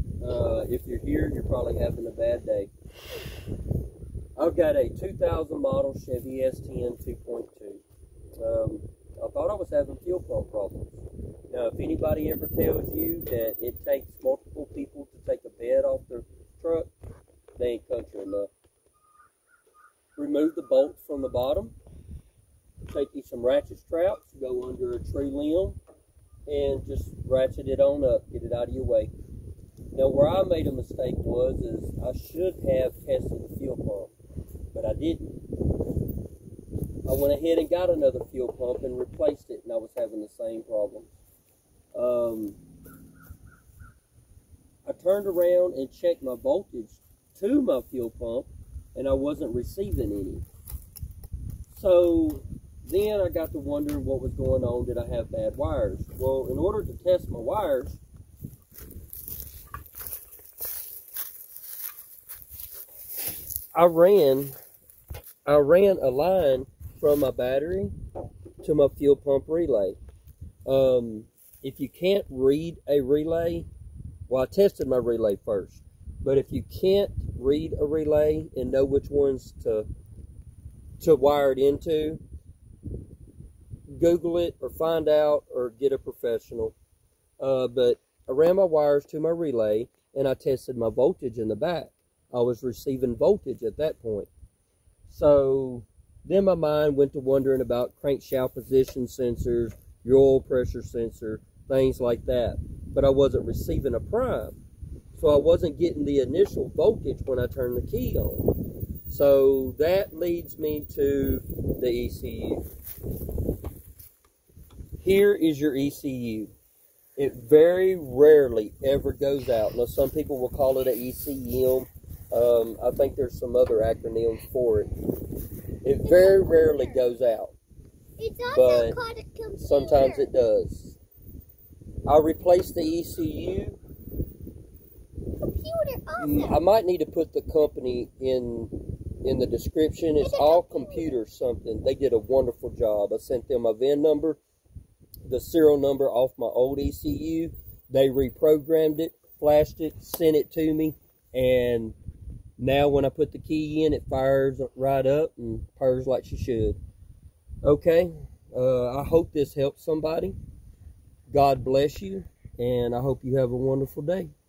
Uh, if you're here, you're probably having a bad day. I've got a 2000 model Chevy S10 2.2. Um, I thought I was having fuel pump problems. Now, if anybody ever tells you that it takes multiple people to take a bed off their truck, they ain't country enough. Remove the bolts from the bottom. Take you some ratchet straps, go under a tree limb, and just ratchet it on up, get it out of your way. Now, where I made a mistake was is I should have tested the fuel pump, but I didn't. I went ahead and got another fuel pump and replaced it, and I was having the same problem. Um, I turned around and checked my voltage to my fuel pump, and I wasn't receiving any. So then I got to wondering what was going on. Did I have bad wires? Well, in order to test my wires, I ran I ran a line from my battery to my fuel pump relay. Um, if you can't read a relay, well, I tested my relay first. But if you can't read a relay and know which ones to to wire it into, Google it or find out or get a professional. Uh, but I ran my wires to my relay and I tested my voltage in the back. I was receiving voltage at that point. So then my mind went to wondering about crankshaft position sensors, your oil pressure sensor, things like that. But I wasn't receiving a prime. So I wasn't getting the initial voltage when I turned the key on. So that leads me to the ECU. Here is your ECU. It very rarely ever goes out. Now, some people will call it an ECM. Um, I think there's some other acronyms for it. It very rarely goes out, But called a computer. sometimes it does. I replaced the ECU. Computer Mm, also. I might need to put the company in in the description. It's all computer something. They did a wonderful job. I sent them a VIN number, the serial number off my old ECU. They reprogrammed it, flashed it, sent it to me, and now when I put the key in, it fires right up and purrs like she should. Okay, uh, I hope this helps somebody. God bless you, and I hope you have a wonderful day.